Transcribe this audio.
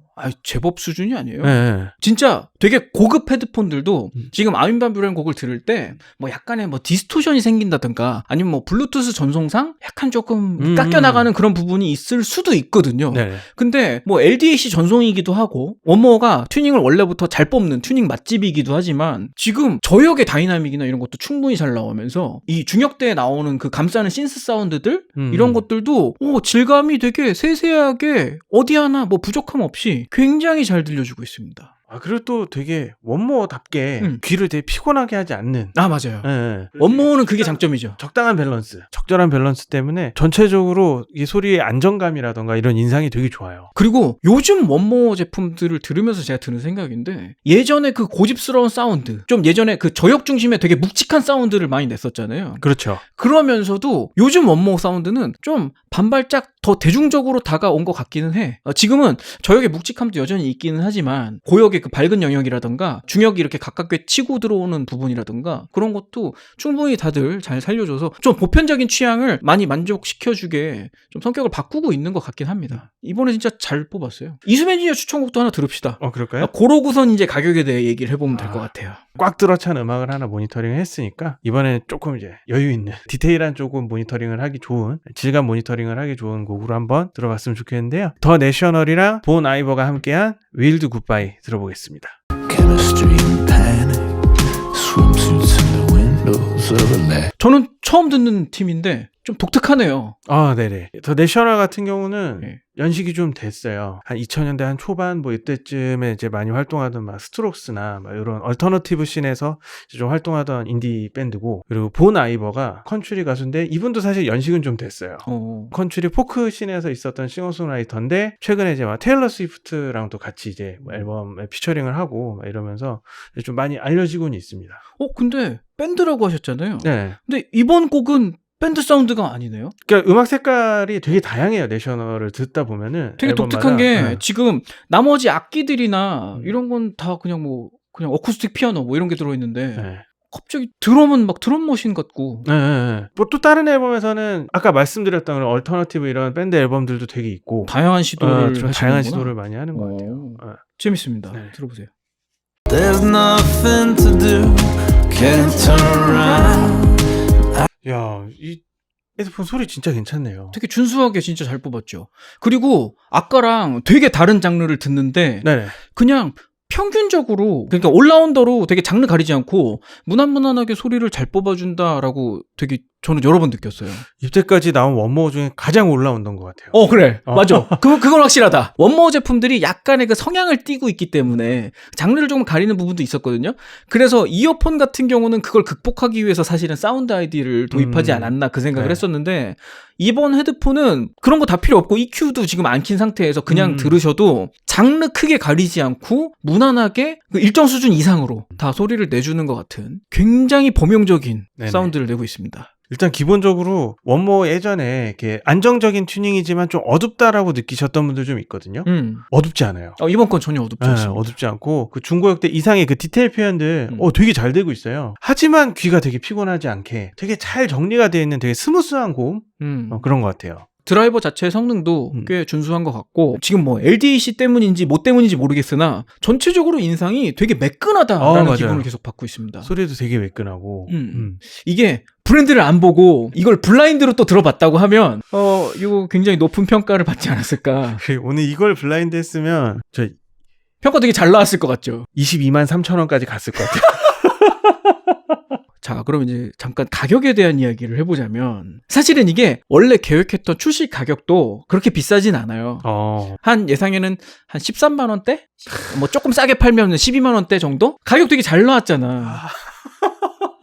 아, 제법 수준이 아니에요. 네. 진짜 되게 고급 헤드폰들도 음. 지금 아민반뷰라는 곡을 들을 때 뭐 약간의 뭐 디스토션이 생긴다든가 아니면 뭐 블루투스 전송상 약간 조금 음. 깎여 나가는 그런 부분이 있을 수도 있거든요. 네. 근데 뭐 LDAC 전송이기도 하고 원모어가 튜닝을 원래부터 잘 뽑는 튜닝 맛집이기도 하지만 지금 저역의 다이나믹이나 이런 것도 충분히 잘 나오면서 이 중역대에 나오는 그 감싸는 신스 사운드들 음. 이런 것들도 오, 질감이 되게 세세하게 어디 하나 뭐 부족함 없이 굉장히 잘 들려주고 있습니다. 아 그리고 또 되게 원모어답게 음. 귀를 되게 피곤하게 하지 않는 아 맞아요. 예, 예. 원모어는 그게 장점이죠. 적당한 밸런스 적절한 밸런스 때문에 전체적으로 이 소리의 안정감이라던가 이런 인상이 되게 좋아요 그리고 요즘 원모 제품들을 들으면서 제가 드는 생각인데 예전에 그 고집스러운 사운드 좀 예전에 그 저역 중심의 되게 묵직한 사운드를 많이 냈었잖아요. 그렇죠 그러면서도 요즘 원모 사운드는 좀 반발짝 더 대중적으로 다가온 것 같기는 해. 어, 지금은 저역의 묵직함도 여전히 있기는 하지만 고역의 그 밝은 영역이라던가 중역이 이렇게 가깝게 치고 들어오는 부분이라던가 그런 것도 충분히 다들 잘 살려줘서 좀 보편적인 취향을 많이 만족시켜주게 좀 성격을 바꾸고 있는 것 같긴 합니다. 이번에 진짜 잘 뽑았어요. 이수맨 지니어 추천곡도 하나 들읍시다. 어 그럴까요? 고로구선 이제 가격에 대해 얘기를 해보면 될것 아. 같아요. 꽉 들어찬 음악을 하나 모니터링을 했으니까 이번에 조금 이제 여유 있는 디테일한 조금 모니터링을 하기 좋은 질감 모니터링을 하기 좋은 곡으로 한번 들어봤으면 좋겠는데요. 더 내셔널이랑 본 아이버가 함께한 윌드 굿바이 들어보겠습니다. 저는 처음 듣는 팀인데 좀 독특하네요. 아, 네네. 더 내셔널 같은 경우는 네. 연식이 좀 됐어요. 한 2000년대 한 초반 뭐 이때쯤에 이제 많이 활동하던 막 스트록스나 막 이런 얼터너티브 씬에서 좀 활동하던 인디 밴드고 그리고 본 아이버가 컨츄리 가수인데 이분도 사실 연식은 좀 됐어요. 어. 컨츄리 포크 씬에서 있었던 싱어송라이터인데 최근에 이제 막 테일러 스위프트랑도 같이 이제 뭐 앨범에 피처링을 하고 막 이러면서 좀 많이 알려지고는 있습니다. 어, 근데 밴드라고 하셨잖아요. 네. 근데 이번 곡은 밴드 사운드가 아니네요. 그러니까 음악 색깔이 되게 다양해요. 내셔널을 듣다 보면은 되게 앨범마다. 독특한 게 네. 지금 나머지 악기들이나 음. 이런 건 다 그냥 뭐 그냥 어쿠스틱 피아노 뭐 이런 게 들어 있는데 네. 갑자기 드럼은 막 드럼 머신 같고 네, 네, 네. 뭐또 다른 앨범에서는 아까 말씀드렸던 그런 얼터너티브 이런 밴드 앨범들도 되게 있고 다양한 시도를 어, 하시는구나. 다양한 시도를 많이 하는 것 같아요. 어, 어. 재밌습니다. 네. 들어보세요. There's nothing to do. Can't turn around. 헤드폰 소리 진짜 괜찮네요. 되게 준수하게 진짜 잘 뽑았죠. 그리고 아까랑 되게 다른 장르를 듣는데 네네. 그냥 평균적으로 그러니까 올라운더로 되게 장르 가리지 않고 무난무난하게 소리를 잘 뽑아준다라고 되게 저는 여러 번 느꼈어요. 이때까지 나온 원모어 중에 가장 올라온던 것 같아요. 어 그래 어. 맞아 그 그건 확실하다 원모 제품들이 약간의 그 성향을 띠고 있기 때문에 장르를 조금 가리는 부분도 있었거든요 그래서 이어폰 같은 경우는 그걸 극복하기 위해서 사실은 사운드 아이디를 도입하지 음. 않았나 그 생각을 네. 했었는데 이번 헤드폰은 그런 거 다 필요 없고 EQ도 지금 안 킨 상태에서 그냥 음. 들으셔도 장르 크게 가리지 않고 무난하게 그 일정 수준 이상으로 다 소리를 내주는 것 같은 굉장히 범용적인 네네. 사운드를 내고 있습니다 일단 기본적으로 원모 예전에 이렇게 안정적인 튜닝이지만 좀 어둡다라고 느끼셨던 분들 좀 있거든요. 음. 어둡지 않아요. 어, 이번 건 전혀 어둡지 네, 않습니다 어둡지 않고 그 중고역대 이상의 그 디테일 표현들 음. 어 되게 잘 되고 있어요. 하지만 귀가 되게 피곤하지 않게 되게 잘 정리가 되어 있는 되게 스무스한 고음 음. 어, 그런 것 같아요. 드라이버 자체의 성능도 음. 꽤 준수한 것 같고 지금 뭐 LDC 때문인지 뭐 때문인지 모르겠으나 전체적으로 인상이 되게 매끈하다라는 어, 맞아요. 기분을 계속 받고 있습니다. 소리도 되게 매끈하고 음. 음. 이게 브랜드를 안 보고 이걸 블라인드로 또 들어봤다고 하면 어 이거 굉장히 높은 평가를 받지 않았을까. 그 오늘 이걸 블라인드 했으면 저 평가 되게 잘 나왔을 것 같죠. 22만 3천 원까지 갔을 것 같아요. 자, 그럼 이제 잠깐 가격에 대한 이야기를 해보자면 사실은 이게 원래 계획했던 출시 가격도 그렇게 비싸진 않아요. 어. 한 예상에는 한 13만 원대? 뭐 조금 싸게 팔면 12만 원대 정도? 가격 되게 잘 나왔잖아.